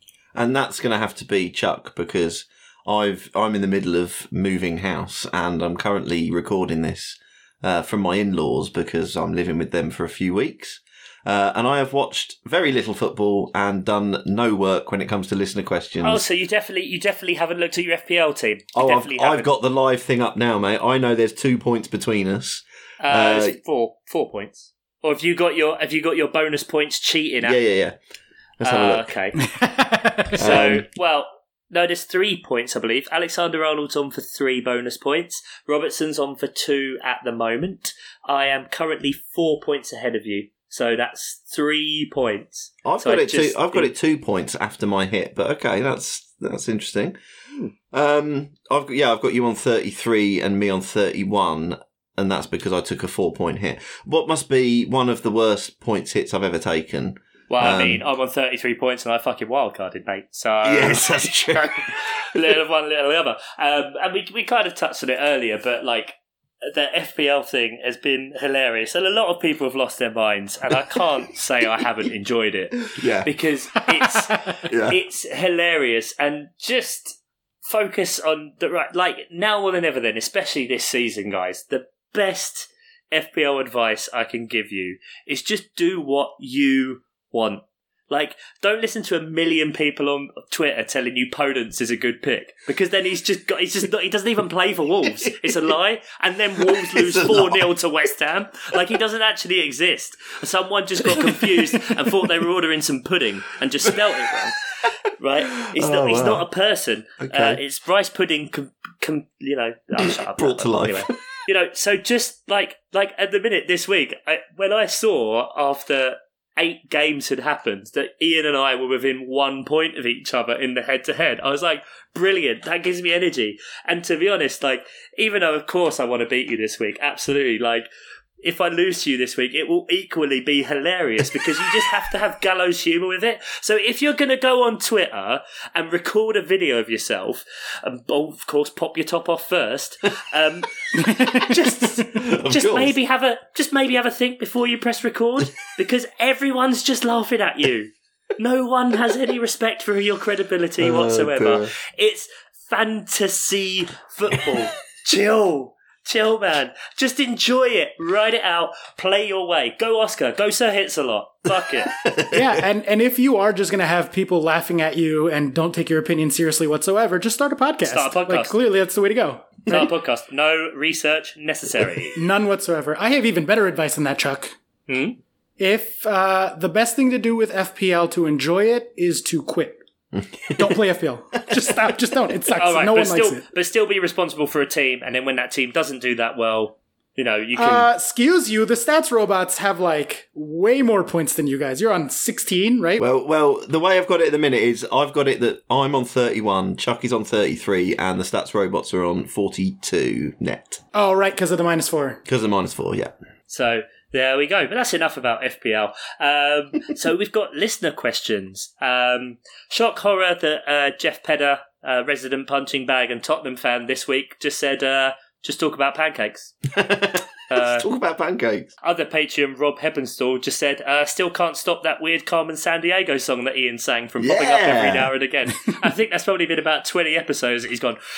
and that's going to have to be Chuck because I've I'm in the middle of moving house and I'm currently recording this uh, from my in-laws because I'm living with them for a few weeks. Uh, and I have watched very little football and done no work when it comes to listener questions. Oh, so you definitely you definitely haven't looked at your FPL team. You Oh, I've, I've got the live thing up now, mate. I know there's two points between us. uh, uh, four four points. Or have you got your have you got your bonus points cheating? Yeah, At? yeah, yeah. Let's have a look. okay. So Um, well, no, there's three points, I believe. Alexander Arnold's on for three bonus points. Robertson's on for two at the moment. I am currently four points ahead of you. So that's three points. I've So got I it. Two, I've got it two points after my hit, but okay, that's that's interesting. Hmm. Um, I've got, yeah, I've got you on thirty three and me on thirty one, and that's because I took a four point hit. What must be one of the worst points hits I've ever taken? Well, I Um, mean, I'm on 33 points and I fucking wildcarded, mate. So Yes, that's true. little one, little the other. Um, and we we kind of touched on it earlier, but like the FPL thing has been hilarious, and a lot of people have lost their minds, and I can't say I haven't enjoyed it Yeah, because it's yeah. it's hilarious and just focus on the right like now more than ever then especially this season guys the best fpl advice i can give you is just do what you want like don't listen to a million people on twitter telling you podence is a good pick because then he's just got he's just not, he doesn't even play for wolves it's a lie and then wolves lose 4-0 to west ham like he doesn't actually exist someone just got confused and thought they were ordering some pudding and just spelt it wrong right? He's Oh, not. He's wow. not a person. Okay. Uh, it's rice pudding. Com, com, you know, oh, shut up. Brought to life. Anyway. You know, so just like like at the minute this week, I, when I saw after eight games had happened that Ian and I were within one point of each other in the head to head, I was like, brilliant. That gives me energy. And to be honest, like even though of course I want to beat you this week, absolutely, like. If I lose to you this week, it will equally be hilarious because you just have to have gallows humour with it. So if you're going to go on Twitter and record a video of yourself, and oh, of course pop your top off first, um, just just course. maybe have a just maybe have a think before you press record because everyone's just laughing at you. No one has any respect for your credibility Oh, whatsoever. dear. It's fantasy football. Chill. Chill, man. Just enjoy it. Ride it out. Play your way. Go Oscar. Go Sir Hits a lot. Fuck it. yeah, and, and if you are just going to have people laughing at you and don't take your opinion seriously whatsoever, just start a podcast. Start a podcast. Like, clearly, that's the way to go. Start a podcast. No research necessary. None whatsoever. I have even better advice than that, Chuck. Hmm? If uh, the best thing to do with FPL to enjoy it is to quit. Don't play FPL. Just stop. Just don't. It sucks. All right, no but one likes it. but still be responsible for a team, and then when that team doesn't do that well, you know, you can. Uh, excuse you. The stats robots have like way more points than you guys. You're on 16, right? Well, well, the way I've got it at the minute is I've got it that I'm on 31, Chuck is on 33, and the stats robots are on 42 net oh, right, because of the minus four. because of the minus four. Yeah. So there we go. But that's enough about FPL. Um, so we've got listener questions. Um, shock horror that uh, Jeff Pedder, uh, resident punching bag and Tottenham fan this week, just said, uh, just talk about pancakes. Uh, Let's talk about pancakes. other Patreon Rob Heppenstall just said, uh, still can't stop that weird Carmen Sandiego song that Ian sang from popping up every now and again. I think that's probably been about 20 episodes that he's gone,